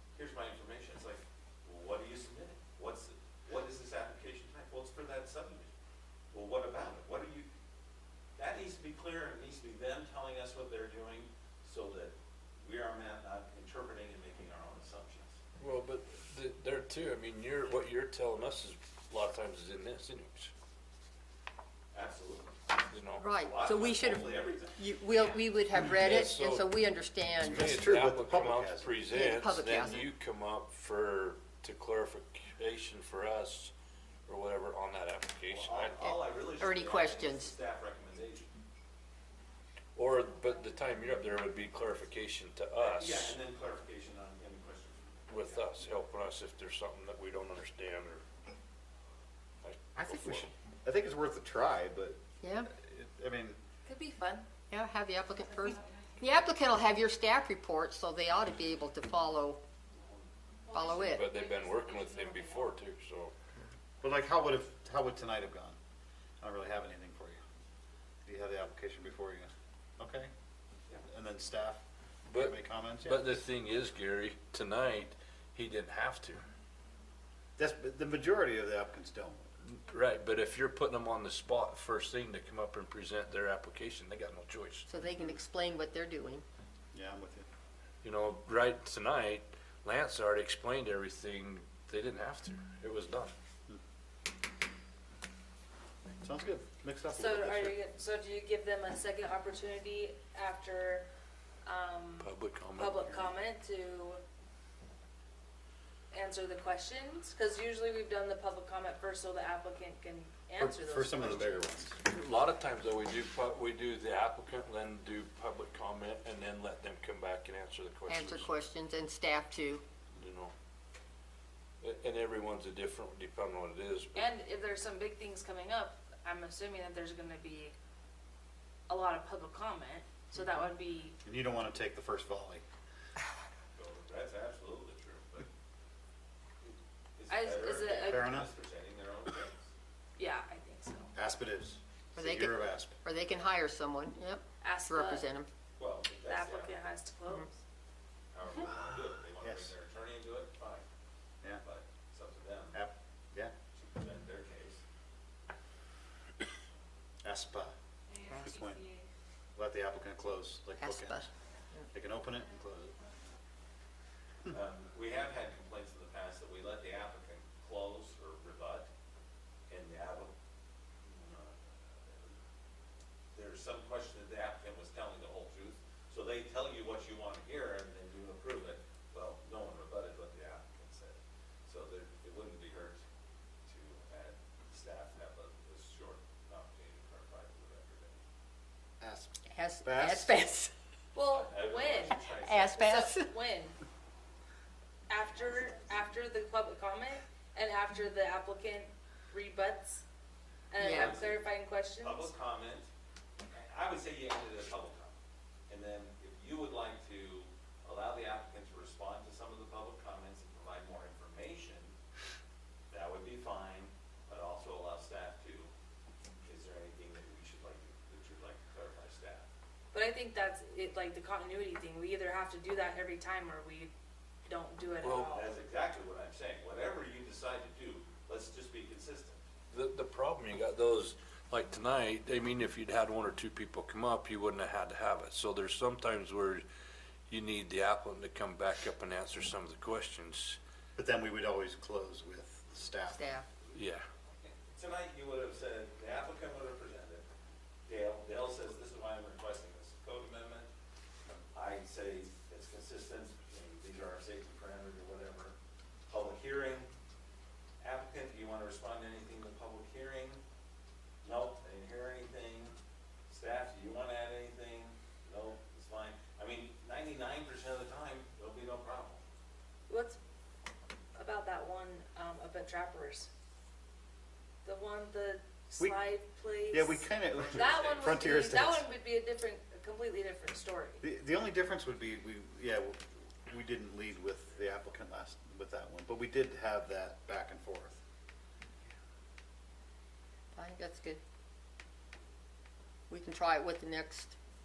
Well, but th- there too, I mean, you're, what you're telling us is, a lot of times is in this anyways, Absolutely. you know? Right, A lot so of we times, should have, Hopefully everything. you, we, we would have read it, Yeah, and so- so we understand. Me, That's if true, that but would the come public out hasn't. to Yeah, the present, public then hasn't. you come up for, to clarification for us or whatever on that application. All- I- All I really should. Or any be on is questions? Staff recommendation. Or, but the time you're up there would be clarification to Yeah, us, and then clarification on any questions. with us, helping us if there's something that we don't understand or. I think we should, I think it's worth a try, but, Yeah, it- I mean, Could be fun. yeah, have the applicant first. The applicant will have your staff report, so they ought to be able to follow, follow it. But they've been working with him before too, so. but like, how would have, how would tonight have gone? I don't really have anything for you. Do you have the application before you? Okay. And then staff, do you have But- any comments? Yeah. But the thing is, Gary, tonight, he didn't have to. That's, the majority of the applicants don't. Right, but if you're putting them on the spot first thing to come up and present their application, they got no choice. So they can explain what they're doing. Yeah, I'm with you. You know, right tonight, Lance already explained everything. They didn't have to. It was done. Sounds good. Mixed up a So little bit. are sure. you, so do you give them a second opportunity after, um, Public comment. public comment to answer the questions? Cause usually we've done the public comment first so the applicant can For- answer those For some of the bigger questions. ones. A lot of times though, we do, pu- we do the applicant, then do public comment, and then let them come back and answer the questions. Answer questions and staff too. You know? A- And everyone's a different, depending on what it is. but- And if there's some big things coming up, I'm assuming that there's gonna be a lot of public comment, so that would be, And you don't want to take the first volley. So That's absolutely true, but. it's I- better is if it a- they're Fair enough. just Presenting their own case. yeah, I think so. Asp it Or is. It's they the year could- of asp. Or they can hire someone, yep, Ask to the represent them. Well, if the that's the applicant has to close. applicant, however they wanna do it, if they wanna bring Yes. their attorney into it, fine, Yeah. but it's up to them App, yeah. to present their case. Aspa. Good point. Let the applicant close, like bookends. ASPA. They can open it and close it. Um, we have had complaints in the past that we let the applicant close or rebut, and the applicant, there's some question that the applicant was telling the whole truth, so they tell you what you want to hear, and then you approve it. Well, no one rebutted what the applicant said, so there, it wouldn't be hurt to add staff have a, a short opportunity to clarify the record. Asp. As- Bass. Aspas. Well, I don't know when? what you're trying to say. Aspas. So, When? After, after the public comment and after the applicant rebuts and Yeah. have clarifying questions? public comment, I would say you end it at public comment. And then if you would like to allow the applicant to respond to some of the public comments and provide more information, that would be fine, but also allow staff to, is there anything that we should like, that you'd like to clarify staff? But I think that's it, like the continuity thing, we either have to do that every time or we don't do it at Well, all. That's exactly what I'm saying, whatever you decide to do, let's just be consistent. The, the problem you got those, like tonight, I mean, if you'd had one or two people come up, you wouldn't have had to have it. So there's sometimes where you need the applicant to come back up and answer some of the questions. But then we would always close with staff. Staff. Yeah. Tonight, you would have said, the applicant would have presented, Dale, Dale says, this is why I'm requesting this code amendment. I say it's consistent, you know, these are our safety parameters or whatever. Public hearing, applicant, do you want to respond to anything in the public hearing? Nope, I didn't hear anything. Staff, do you want to add anything? No, it's fine. I mean, ninety-nine percent of the time, there'll be no problem. What's about that one, um, up at Trappers? The one, the We- slide place? Yeah, we kind of. That one would be, Frontier that Estates. one would be a different, a completely different story. The, the only difference would be, we, yeah, we- we didn't lead with the applicant last, with that one, but we did have that back and forth. I think that's good. We can try it with the next,